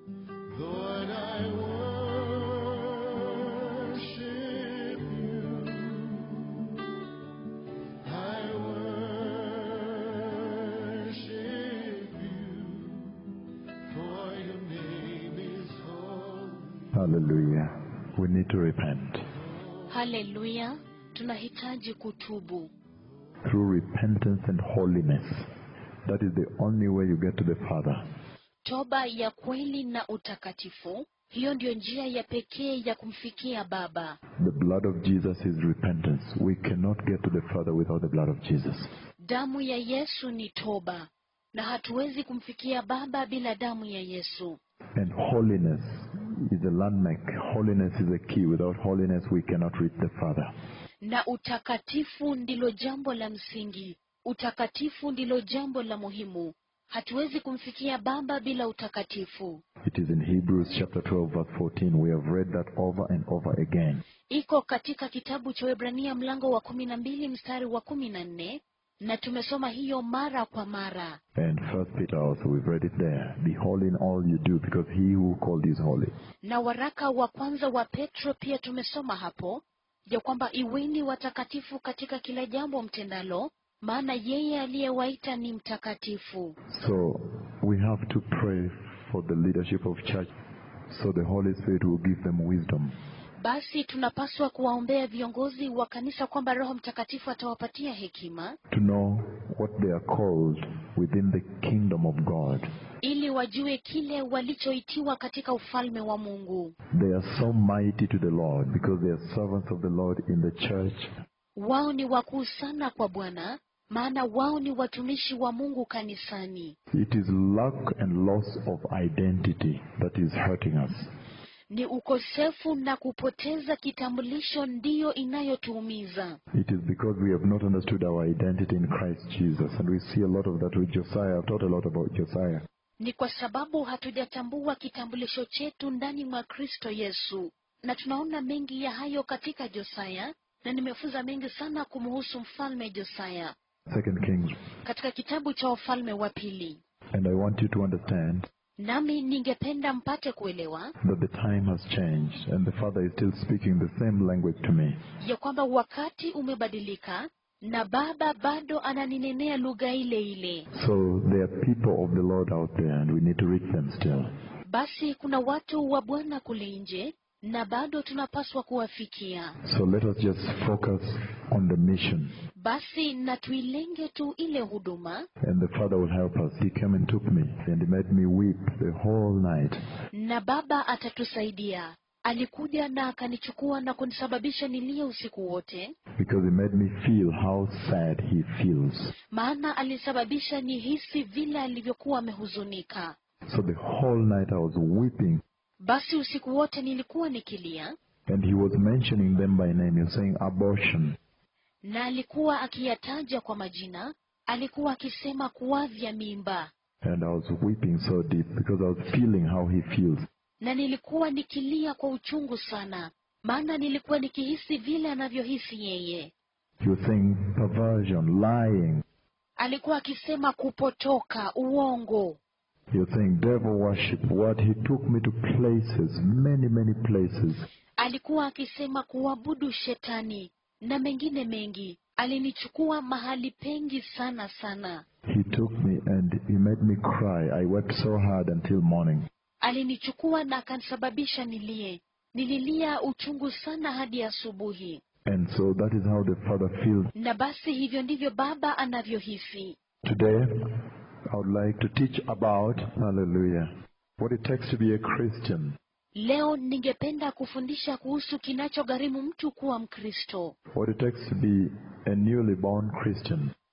Lord, I worship you. I worship you, for your name is holy. Hallelujah. We need to repent. Haleluya, tunahitaji kutubu. Through repentance and holiness. That is the only way you get to the Father. Toba ya kweli na utakatifu, hiyo ndiyo njia ya pekee ya kumfikia Baba. The blood of Jesus is repentance. We cannot get to the Father without the blood of Jesus. Damu ya Yesu ni toba, na hatuwezi kumfikia Baba bila damu ya Yesu. And holiness is a landmark. Holiness is a key. Without holiness, we cannot reach the Father. Na utakatifu ndilo jambo la msingi, utakatifu ndilo jambo la muhimu. Hatuwezi kumfikia Baba bila utakatifu. It is in Hebrews chapter 12, verse 14. We have read that over and over again. Iko katika kitabu cha Waebrania mlango wa kumi na mbili mstari wa kumi na nne na tumesoma hiyo mara kwa mara. And First Peter also, we've read it there. Be holy in all you do, because he who called you is holy. na waraka wa kwanza wa Petro pia tumesoma hapo ya kwamba iweni watakatifu katika kila jambo mtendalo, maana yeye aliyewaita ni mtakatifu. So we have to pray for the leadership of church, so the Holy Spirit will give them wisdom. Basi tunapaswa kuwaombea viongozi wa kanisa kwamba Roho Mtakatifu atawapatia hekima to know what they are called within the kingdom of God. ili wajue kile walichoitiwa katika ufalme wa Mungu. They are so mighty to the Lord because they are servants of the Lord in the church. Wao ni wakuu sana kwa Bwana, maana wao ni watumishi wa Mungu kanisani. It is lack and loss of identity that is hurting us. Ni ukosefu na kupoteza kitambulisho ndiyo inayotuumiza. It is because we have not understood our identity in Christ Jesus. And we see a lot of that with Josiah. I've taught a lot about Josiah. ni kwa sababu hatujatambua kitambulisho chetu ndani mwa Kristo Yesu, na tunaona mengi ya hayo katika Josaya, na nimefunza mengi sana kumuhusu mfalme Josaya Second Kings. katika kitabu cha Wafalme wa Pili. And I want you to understand Nami ningependa mpate kuelewa that the time has changed and the Father is still speaking the same language to me. ya kwamba wakati umebadilika na Baba bado ananinenea lugha ile ile. So there are people of the Lord out there and we need to reach them still. Basi kuna watu wa Bwana kule nje na bado tunapaswa kuwafikia. So let us just focus on the mission Basi na tuilenge tu ile huduma, and the Father will help us. He came and took me and he made me weep the whole night. na Baba atatusaidia. Alikuja na akanichukua na kunisababisha nilie usiku wote, because he made me feel how sad he feels. maana alisababisha nihisi vile alivyokuwa amehuzunika. So the whole night I was weeping, Basi usiku wote nilikuwa nikilia, and he was mentioning them by name. He was saying abortion, na alikuwa akiyataja kwa majina, alikuwa akisema kuavya mimba, and I was weeping so deep because I was feeling how he feels. na nilikuwa nikilia kwa uchungu sana, maana nilikuwa nikihisi vile anavyohisi yeye. He was saying perversion, lying. Alikuwa akisema kupotoka, uongo, He was saying devil worship. What he took me to places, many many places. alikuwa akisema kuabudu shetani na mengine mengi. Alinichukua mahali pengi sana sana, He took me and he made me cry. I wept so hard until morning. alinichukua na akanisababisha nilie. Nililia uchungu sana hadi asubuhi, And so that is how the Father feels. na basi hivyo ndivyo Baba anavyohisi. Today, I would like to teach about, hallelujah, what it takes to be a Christian, Leo ningependa kufundisha kuhusu kinachogharimu mtu kuwa Mkristo, what it takes to be a newly born Christian,